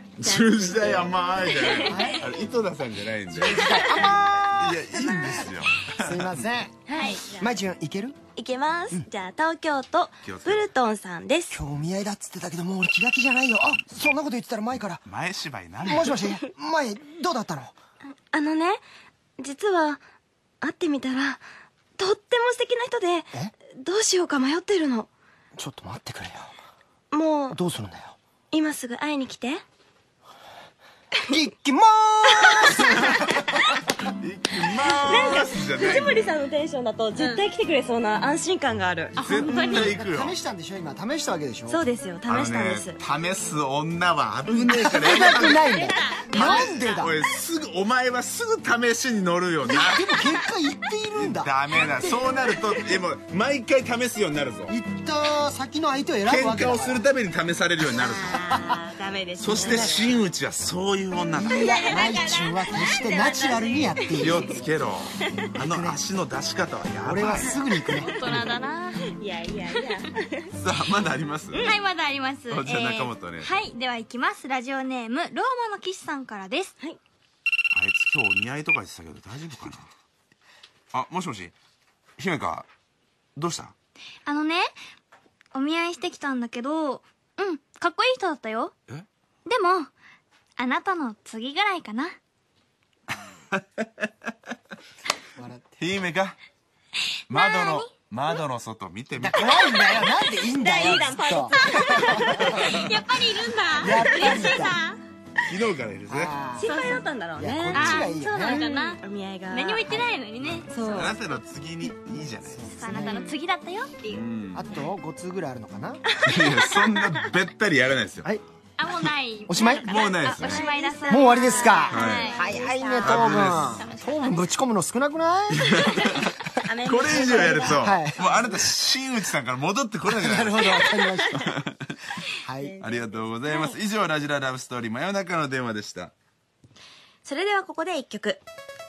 十時代甘いじゃないあれ井戸田さんじゃないんでいやいいんですよすいませんはいまいちゅんいけるいけます。じゃあ、東京都気をつ、けブろルトンさんです。今日お見合いだっつってたけどもう俺気が気じゃないよあそんなこと言ってたら前から前芝居なんだもしもし前どうだったのあのね、実は、会ってみたら、とっても素敵な人で、どうしようか迷ってるの。ちょっと待ってくれよもう、どうするんだよ今すぐ会いに来て。いきまーす行きますじゃない藤森さんのテンションだと絶対来てくれそうな安心感がある、絶対行くよ試したんでしょ今試したわけでしょそうですよ試あのしたんです、ね試す女は危ねえからやめなくないんだなんでだでもおいすぐお前はすぐ試しに乗るよな結果言っているんだダメだそうなるとでも毎回試すようになるぞ言った先の相手を選ぶ喧わけ嘩だをするために試されるようになるぞあーダメですそねして真打ちはそういう女だマイチュは決してナチュラルにやってい気るをつけろあの足の出し方はやば俺いはさすぐに行くね大人だないやいやいやあまだありますはい、まだあります。あじゃあ中本お願いしまはい、では行きます。ラジオネーム、ローマの騎士さんからです。あいつ今日お似合いとか言ってたけど大丈夫かなあもしもし姫かどうしたあのね、お見合いしてきたんだけど、うん、かっこいい人だったよ。えでも、あなたの次ぐらいかな。笑って姫か窓の窓の外見てみて怖いんだよなんでいいんだよずっとやっぱりいるんやっだ。ぱりだ嬉しいな。昨日からいるぜあ 心配だったんだろうーいやねこっちがあいいそようなのねかな。お見合いが何も言ってないのにね。そうあなたの次にいいじゃないあなたの次だったよっていう。あと5通ぐらいあるのかないやそんなべったりやらないですよはいあ、もうない。おしまいのかなもうないですねあおしまいだそうもう終わりですかはい。はいはいね糖分糖分ぶち込むの少なくない雨これ以上やると、はいもうあなた新内さんから戻ってこれなくななるるほどわかりましたはいありがとうございます、以上ラジララブストーリー真夜中の電話でしたそれではここで一曲